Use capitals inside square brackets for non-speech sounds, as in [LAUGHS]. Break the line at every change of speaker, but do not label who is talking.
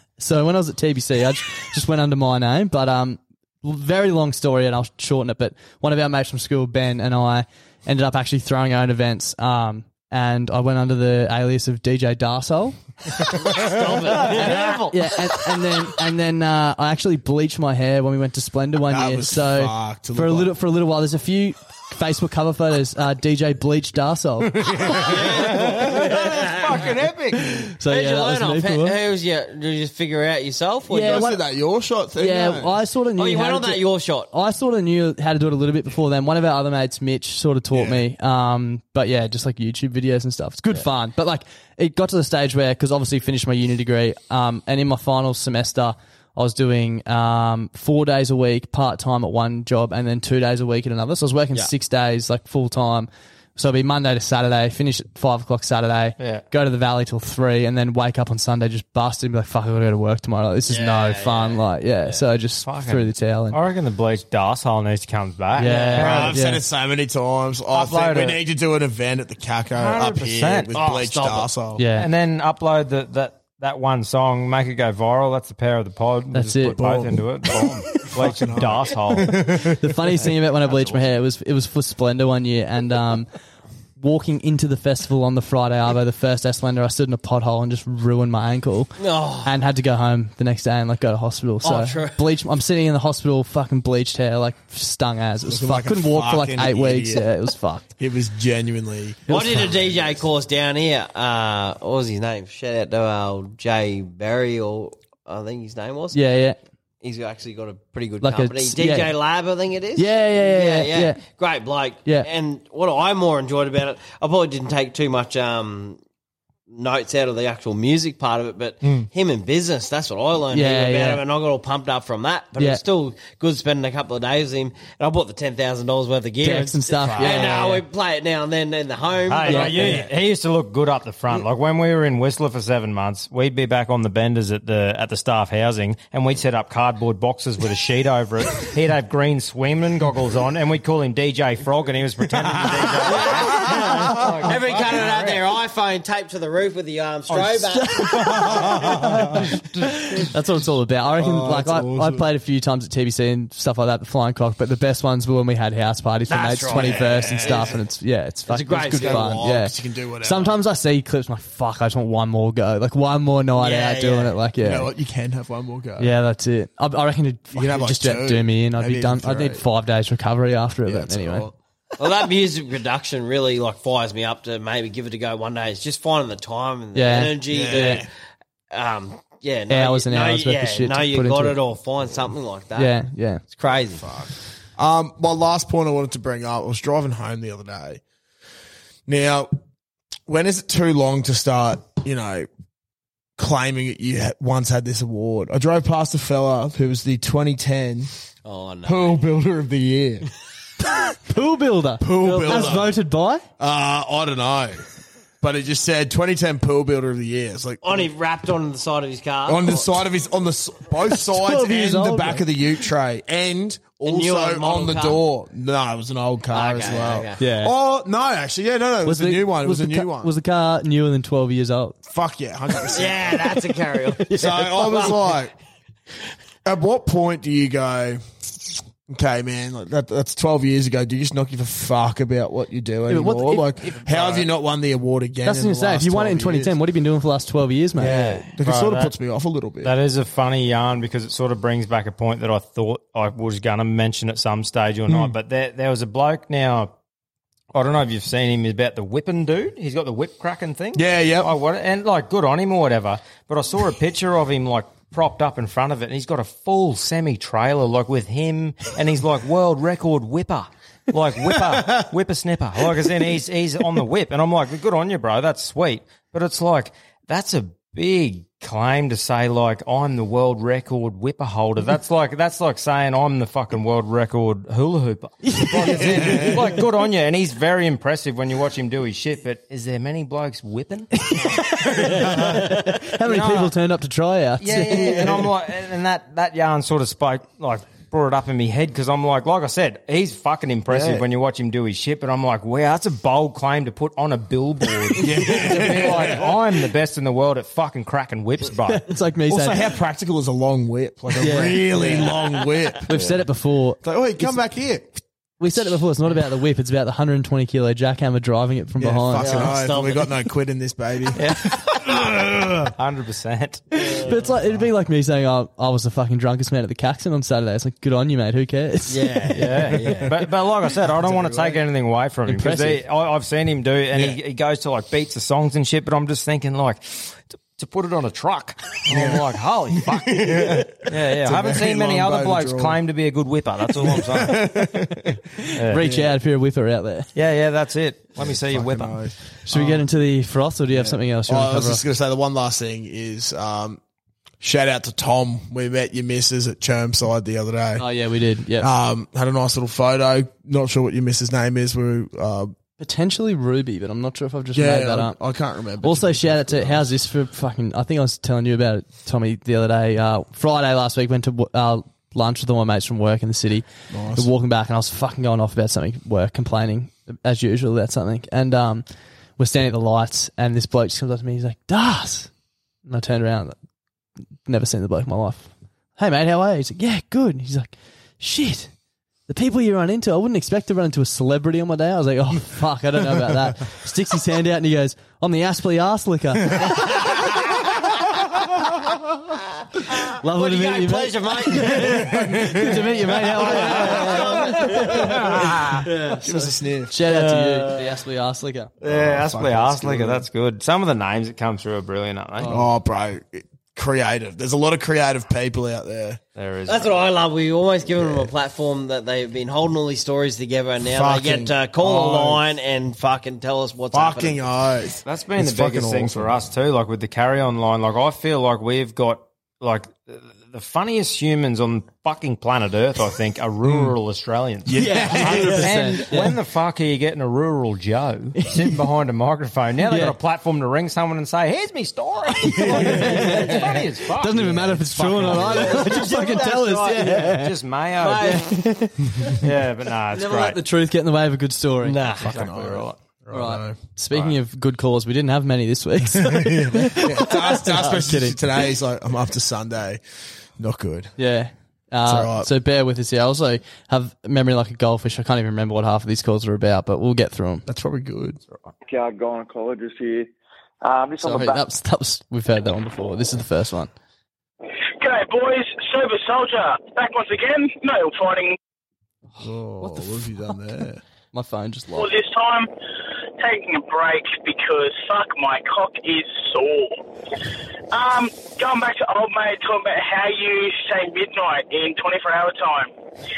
so when I was at TBC, I j- just went under my name, but um, l- very long story, and I'll shorten it. But one of our mates from school, Ben, and I ended up actually throwing our own events. Um, and I went under the alias of DJ Darsol.
[LAUGHS] Oh.
Beautiful.
Yeah, and, and then and then uh, I actually bleached my hair when we went to Splendor one
That
year.
was
so
fucked to
for a
look
little
like.
for a little while, there's a few Facebook cover photos. Uh, DJ bleached Darsol.
fucking epic.
[LAUGHS] So
How'd
yeah,
you
that was
learn
me
off?
for a
How,
while.
how was your, did you just figure out yourself? Or
Yeah,
you-
I
one-
said that your shot thing.
Yeah,
eh?
I sort of knew.
oh, you
how
went
to
on
do-
that your shot.
I sort of knew how to do it a little bit before then. One of our other mates, Mitch, sort of taught me. Um, but yeah, just like YouTube videos and stuff. It's good fun. But like, it got to the stage where, because obviously finished my uni degree, um, and in my final semester, I was doing um, four days a week part time at one job and then two days a week at another. So I was working
Yeah.
six days like full time. So it'd be Monday to Saturday, finish at five o'clock Saturday,
Yeah.
go to the valley till three, and then wake up on Sunday just busted and be like, "Fuck, I gotta go to work tomorrow. Like, this is no fun." Like, yeah. So I just threw the towel in.
I reckon the bleached arsehole needs to come back.
Yeah.
Bro,
Right,
I've said it so many times. I
Upload
think we
it.
need to do an event at the Caco up here
100%.
with
Oh,
bleached
stop it.
arsehole.
Yeah.
And then upload the, that that one song, make it go viral. That's the power of the pod. We'll
That's
just
it.
Put both into it. Boom. Bleached
[LAUGHS]
arsehole.
the funniest thing about when I bleached my hair was it was for Splendor one year, and um, walking into the festival on the Friday arvo, the first day of Splendor, I stood in a pothole and just ruined my ankle,
Oh.
and had to go home the next day and like go to hospital. So
Oh, true.
bleach. I'm sitting in the hospital, fucking bleached hair, like stung as it was
Looking
fucked.
like a
Couldn't walk for like eight
fucking
weeks.
idiot.
Yeah, it was fucked.
It was genuinely.
I did a DJ course down here. Uh, what was his name? Shout out to uh, Jay Berry, or I think his name was.
Yeah, yeah.
he's actually got a pretty good
Like a-
company. DJ
yeah.
Lab, I think it is.
Yeah, yeah, yeah, yeah, yeah.
Great bloke.
Yeah.
And what I more enjoyed about it, I probably didn't take too much um, notes out of the actual music part of it,
Hmm.
but him in business, that's what I learned
Yeah,
about
yeah.
him, and I got all pumped up from that. But
Yeah.
it's still good spending a couple of days with him, and I bought the ten thousand dollars worth of gear
Decks and stuff. Yeah,
and
yeah,
uh,
yeah.
we play it now and then in the
[LAUGHS]
home.
Hey,
But-
like, you- he used to look good up the front. Like when we were in Whistler for seven months, we'd be back on the benders at the at the staff housing, and we'd set up cardboard boxes with a sheet over it. He'd have green swimming goggles on, and we'd call him DJ Frog, and he was pretending to DJ.
Every cunt had their iPhone taped to the roof with the
Oh,
um, strobe. back.
[LAUGHS] That's what it's all about. I reckon. like I, I played a few times at TBC and stuff like that, the Flying Cock. But the best ones were when we had house parties for mates' twenty first and stuff. And it's yeah, it's fucking
great
it's good
escape
fun.
along,
yeah,
'cause you can do whatever.
Sometimes I see clips. My fuck, I just want one more go, like one more night
Yeah,
out doing
yeah.
it. Like
You
yeah,
know what? You can have one more go.
yeah, that's it. I, I reckon it
can have, like,
just
two,
do me in. I'd
maybe
be done.
even
I'd need
three.
five days recovery after it.
Yeah,
but
that's
anyway,
all right.
Well, that music production really like fires me up to maybe give it a go one day. It's just finding the time and the
Yeah.
energy.
Yeah.
The, um, yeah,
Hours
you-
and hours
you-
worth of shit
No,
to
you
put
got
into
it,
it.
or find something like that.
yeah, yeah.
it's crazy.
Um, my last point I wanted to bring up. I was driving home the other day. Now, when is it too long to start? You know, claiming that you ha- once had this award. I drove past a fella who was the 2010
Oh no,
Pool Builder of the Year.
Pool builder.
Pool builder.
As voted by.
Uh, I don't know, but it just said 2010 Pool Builder of the Year. It's like
on it wrapped on the side of his car.
on the side of his on the s- both sides
12
and
years
the
old,
back
though.
of the Ute tray, and
new
also
old model
on the
car.
door. No, it was an old car
Okay,
as well.
okay.
Yeah.
Oh no, actually, yeah, no, no, it was, a new one. It was, a
the
new
ca-
one.
Was the car newer than twelve years old?
Fuck yeah, hundred percent.
yeah, that's a carry on.
[LAUGHS] So I was like, at what point do you go? Okay, man, like that, that's twelve years ago. Do you just not give a fuck about what you do
but
anymore?
what- if-
like, how have you not won the award again?
That's
in
what I'm
the
saying. If
last
you won it in
12 years?
2010, what have you been doing for the last 12 years, mate?
Yeah, like, it
Bro,
sort of
that-
puts me off a little bit.
That is a funny yarn because it sort of brings back a point that I thought I was going to mention at some stage or
Hmm.
not. But there, there was a bloke now. I don't know if you've seen him. He's about the whipping dude. He's got the whip cracking thing.
Yeah, yeah.
I want and like good on him or whatever. But I saw a picture of him like propped up in front of it, and he's got a full semi trailer like with him, and he's like world record whipper. Like
[LAUGHS]
whipper, whipper snipper. Like as in he's he's on the whip, and I'm like, good on you, bro. That's sweet. But it's like that's a big claim to say like I'm the world record whipper holder. That's like that's like saying I'm the fucking world record hula hooper. Like, is it- like, good on you, and he's very impressive when you watch him do his shit. But is there many blokes
[LAUGHS]
whipping?
How many people turned up to try out?
Yeah, yeah, yeah. and I'm like, and that that yarn sort of spoke like brought it up in my head because I'm like, like I said, he's fucking impressive
Yeah.
when you watch him do his shit. But I'm like, wow, that's a bold claim to put on a
[LAUGHS]
billboard. To be like, I'm the best in the world at fucking cracking whips, bro.
[LAUGHS] It's like me
also,
saying,
how practical is a long whip? Like a really long whip.
we've said it before.
It's like, oh, come back here.
We said it before. It's not about the whip. It's about the 120 kilo jackhammer driving it from
Yeah,
behind.
fucking oath. We got no quid in this
[LAUGHS]
baby.
Hundred percent.
But it's like it'd be like me saying, oh, "I was the fucking drunkest man at the Caxton on Saturday." It's like, good on you, mate. Who cares?
Yeah,
[LAUGHS]
Yeah, yeah. But, but like I said, I don't want to take anything away from him because
Impressive.
I've seen him do, and he, he goes to like beats of songs and shit. But I'm just thinking like to, to put it on a truck. [LAUGHS] And I'm like, holy fuck. [LAUGHS] yeah, yeah. I haven't
very
seen many
long
other
bow to
blokes
draw.
claim to be a good whipper. Ah, That's all I'm [LAUGHS] saying.
[LAUGHS] Reach out if you're a whipper out there.
yeah, Oh. yeah. That's it. Let me see your whipper.
No.
Should we get into the froth, or do you have something else you
Oh,
want
I
to
was
cover?
just going to say the one last thing is um, Shout out to Tom. We met your missus at Chermside the other day.
Oh yeah, we did. Yeah,
Um, had a nice little photo. Not sure what your missus' name is. We uh,
potentially Ruby, but I'm not sure if I've just
yeah,
made that
I,
up.
I can't remember.
Also, shout out to how's this for fucking? I think I was telling you about it, Tommy, the other day. Uh, Friday last week, went to uh, lunch with all my mates from work in the city.
Nice.
We We're walking back, and I was fucking going off about something, at work complaining as usual about something. And um, we're standing at the lights, and this bloke just comes up to me. He's like, "Das," and I turned around. Like, Never seen the bloke in my life. Hey mate, how are you? He's like, "Yeah, good." He's like, "Shit." The people you run into, I wouldn't expect to run into a celebrity on my day. I was like, oh, fuck, I don't know about that. Sticks his hand out and he goes, I'm the Aspley ass licker.
[LAUGHS]
Lovely to meet you, mate.
Pleasure, mate.
[LAUGHS] Good to meet you, mate. How are you?
Give us a sniff.
Shout out to you, the Aspley ass licker.
Yeah, Uh, Oh, that's play Arslinger. That's good. Some of the names that come through are brilliant, aren't they?
Oh, bro, creative. There's a lot of creative people out there.
There is.
[LAUGHS] That's what I love. We always give them a platform that they've been holding all these stories together, and now they
Fucking
get to call a
oath.
line and fucking tell us what's
Fucking
happening.
oath.
That's been
It's
the biggest
fucking
thing
awesome.
for us too. Like with the carry on line, like I feel like we've got like th- the funniest humans on fucking planet Earth. I think are rural Australians.
Hmm. [LAUGHS] Yeah, 100%.
And when the fuck are you getting a rural Joe sitting behind a microphone? Now they've
Yeah.
got a platform to ring someone and say, "Here's me [LAUGHS] story." Like, it's funny as fuck.
Doesn't even matter if it's true or not. [LAUGHS] Just fucking tell us.
Right,
Yeah.
Just mayo.
[LAUGHS]
Yeah, but nah, it's
Never let
great.
the truth get in the way of a good story. Nah.
Fucking right.
All right. Speaking of good calls, we didn't have many this
[LAUGHS]
week. [LAUGHS] so-
That's, that's
kidding.
today. He's like, I'm up to Sunday. Not good.
Yeah. Uh,
all right.
So bear with us here. I also have memory like a goldfish. I can't even remember what half of these calls are about, but we'll get through them.
That's probably good.
uh, gynecologist here. Um, just on
Sorry,
the back.
that was, that was, we've heard that one before. This is the first one.
G'day, boys. Sober Soldier, back once again. No fighting
Oh, what, have you done there?
My phone just
for
lost.
this time. Taking a break because fuck, my cock is sore. Um, going back to old mate, talking about how you say midnight in 24 hour time.